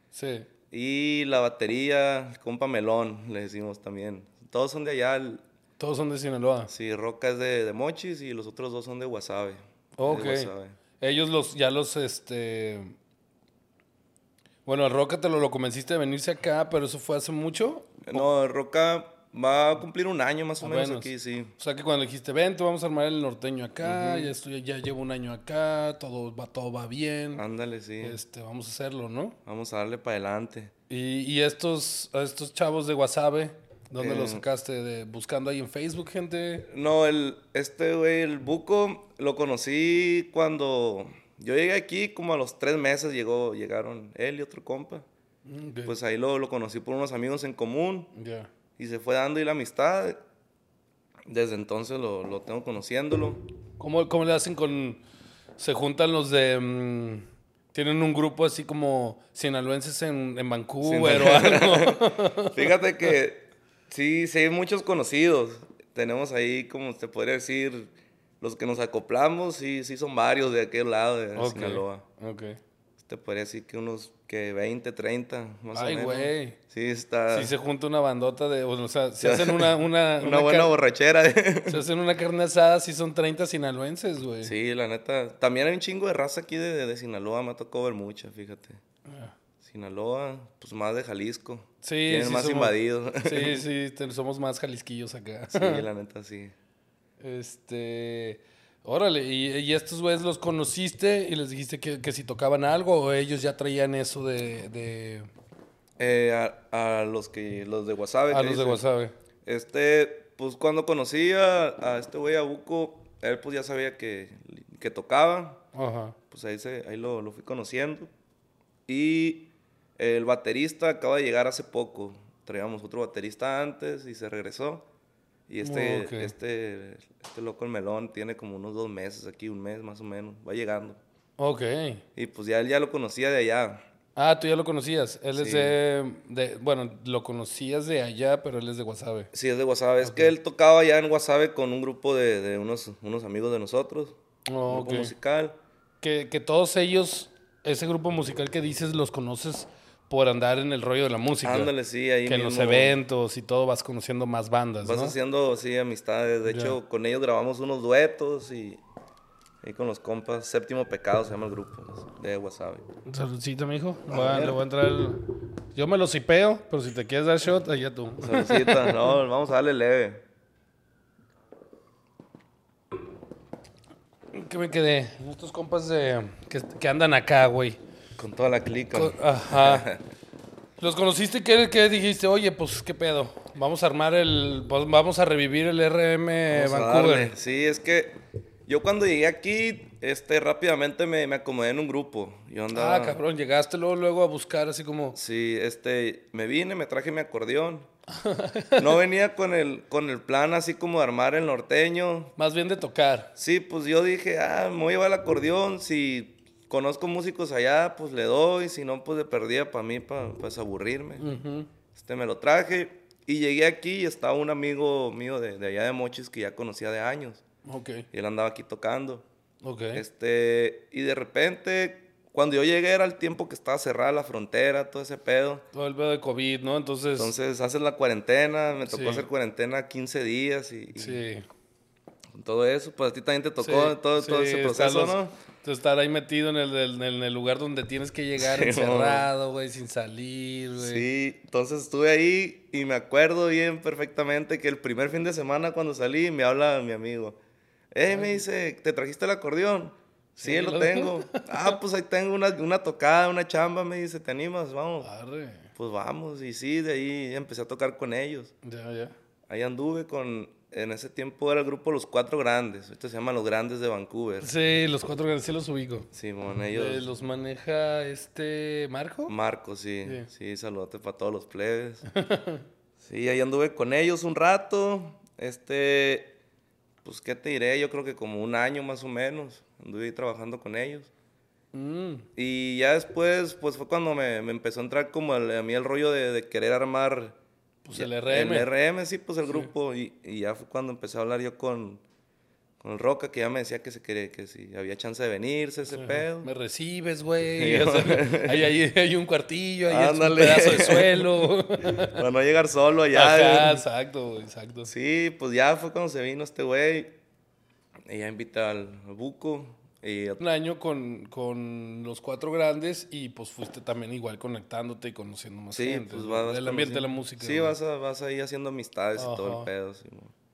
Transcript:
Sí. Y la batería, el compa Melón, le decimos también. Todos son de allá. el- Todos son de Sinaloa. Sí, Roca es de, de Mochis y los otros dos son de Guasave. de Ok. Guasave. Ellos los, ya los, este... Bueno, al Roca te lo, lo convenciste de venirse acá, pero eso fue hace mucho. No, Roca va a cumplir un año más o Ah, menos bueno. aquí, sí. O sea que cuando le dijiste, ven, te vamos a armar el norteño acá, ya, estoy, ya llevo un año acá, todo va, todo va bien, Ándale, Ah, sí. este, vamos a hacerlo, ¿no? Vamos a darle para adelante. Y, y estos, a estos chavos de Wasabe, ¿dónde los Eh, sacaste? De, buscando ahí en Facebook, gente. No, el, este güey, el Buco, lo conocí cuando yo llegué aquí, como a los tres meses llegó, llegaron él y otro compa. Mm, ok. Pues ahí lo, lo conocí por unos amigos en común ya. y se fue dando ahí la amistad. Desde entonces lo, lo tengo conociéndolo. ¿Cómo, cómo le hacen con.? Se juntan los de. mm, tienen un grupo así como sinaloenses en, en Vancouver o Uh, algo. Fíjate que sí, sí hay muchos conocidos. Tenemos ahí, como te podría decir, los que nos acoplamos, sí, sí son varios de aquel lado de Ok, Sinaloa. Ok. Te podría decir que unos que 20, 30, más o Ay, menos. güey. Sí, está Si se junta una bandota de. O sea, si hacen una. Una, Ah. una, una buena car- borrachera. si hacen una carne asada, si son 30 sinaloenses, güey. sí, la neta. También hay un chingo de raza aquí de, de Sinaloa, me ha tocado ver mucha, fíjate. Ah. Sinaloa, pues más de Jalisco. Sí, Tienen sí más somos- invadidos. Sí, sí, te- somos más jalisquillos acá. sí, la neta, sí. Este. Órale, y, y estos güeyes los conociste y les dijiste que, que si tocaban algo o ellos ya traían eso de. de Eh, a, a los que los de Guasave. a que los de dicen. WhatsApp. Este, pues cuando conocí a, a este güey a Buco, él pues ya sabía que, que tocaba. Ajá. Pues ahí, se, ahí lo, lo fui conociendo. Y el baterista acaba de llegar hace poco. Traíamos otro baterista antes y se regresó. Y este, Oh, Ok. este, este loco el melón tiene como unos dos meses aquí, un mes más o menos. Va llegando. Ok. Y pues ya él ya lo conocía de allá. Ah, tú ya lo conocías. Él es Sí. de, de- Bueno, lo conocías de allá, pero él es de Guasave. Sí, es de Guasave. Es que él tocaba ya en Guasave con un grupo de, de unos, unos amigos de nosotros. Oh, un grupo ok. musical. Que, que todos ellos, ese grupo musical que dices, los conoces por andar en el rollo de la música. Ándale, sí, ahí que en los mismo eventos y todo vas conociendo más bandas, Vas ¿no? haciendo, sí, amistades. De Ya. hecho, con ellos grabamos unos duetos y... Ahí con los compas. Séptimo Pecado se llama el grupo de Wasabi. Saludcita, mijo. Voy a- le voy a entrar el- Yo me lo sipeo, pero si te quieres dar shot, allá tú. Saludcita, no, vamos a darle leve. ¿En qué me quedé? En estos compas de, que, que andan acá, güey. Con toda la clica. Co- Ajá. ¿Los conociste? ¿Qué, qué dijiste? Oye, pues, ¿qué pedo? Vamos a armar el... pues, Vamos a revivir el RM Vamos a eh, Vancouver. darle. Sí, es que yo cuando llegué aquí, este, rápidamente me, me acomodé en un grupo. Yo andaba... Ah, cabrón, llegaste luego, luego a buscar así como... Sí, este, me vine, me traje mi acordeón. No venía con el, con el plan así como de armar el norteño. Más bien de tocar. Sí, pues yo dije, ah, me voy a llevar el acordeón. Si conozco músicos allá, pues le doy. Si no, pues de perdida para mí, para aburrirme. Ujú. Este, me lo traje y llegué aquí y estaba un amigo mío de, de allá de Mochis que ya conocía de años. Ok, Y él andaba aquí tocando. ok. Este, y de repente, cuando yo llegué era el tiempo que estaba cerrada la frontera, todo ese pedo. Todo el pedo de COVID, ¿no? Entonces... Entonces haces la cuarentena, me tocó Pues Sí. hacer cuarentena 15 días y, y sí. con todo eso, pues a ti también te tocó Sí, todo, todo sí, ese estar proceso, los- ¿no? de Estar ahí metido en el, en el- en el lugar donde tienes que llegar Sí, encerrado, güey, sin salir, güey. Sí, entonces estuve ahí y me acuerdo bien perfectamente que el primer fin de semana cuando salí me habla mi amigo. Eh, me dice, ¿te trajiste el acordeón? Sí, Sí, lo lo- tengo. ah, pues ahí tengo una, una tocada, una chamba, me dice, ¿te animas? Vamos. Arre. Pues vamos, y sí, de ahí empecé a tocar con ellos. Ya, ya. Ahí anduve con, en ese tiempo era el grupo Los Cuatro Grandes, ahorita se llama Los Grandes de Vancouver. Sí, los cuatro grandes sí los ubico. Simón, Eh, ellos, los maneja este Marco. Marco, sí, Sí. sí, saludote para todos los plebes. sí, ahí anduve con ellos un rato, este, pues qué te diré, yo creo que como un año más o menos, anduve ahí trabajando con ellos. Mm, Y ya después, pues fue cuando me, me empezó a entrar como el- a mí el rollo de, de querer armar... pues el RM. El RM, sí, pues el grupo. Y, y ya fue cuando empecé a hablar yo con, con el Roca, que ya me decía que, se quería, que si había chance de venirse, ese pedo. Me recibes, güey. Sí, O sea, Ahí hay, hay un cuartillo, ahí es un Ándale. pedazo de suelo. Para no llegar solo allá. Ajá, eh. exacto, güey, exacto. Sí, pues ya fue cuando se vino este güey. Y ya invitó al Buco. Y a- Un año con, con los cuatro grandes y pues fuiste también igual conectándote y conociendo más sí, gente. pues ¿no? vas. Del conociendo. ambiente de la música. Sí, güey. vas, a- vas ahí haciendo amistades y todo Ajá. el pedo. sí, mo.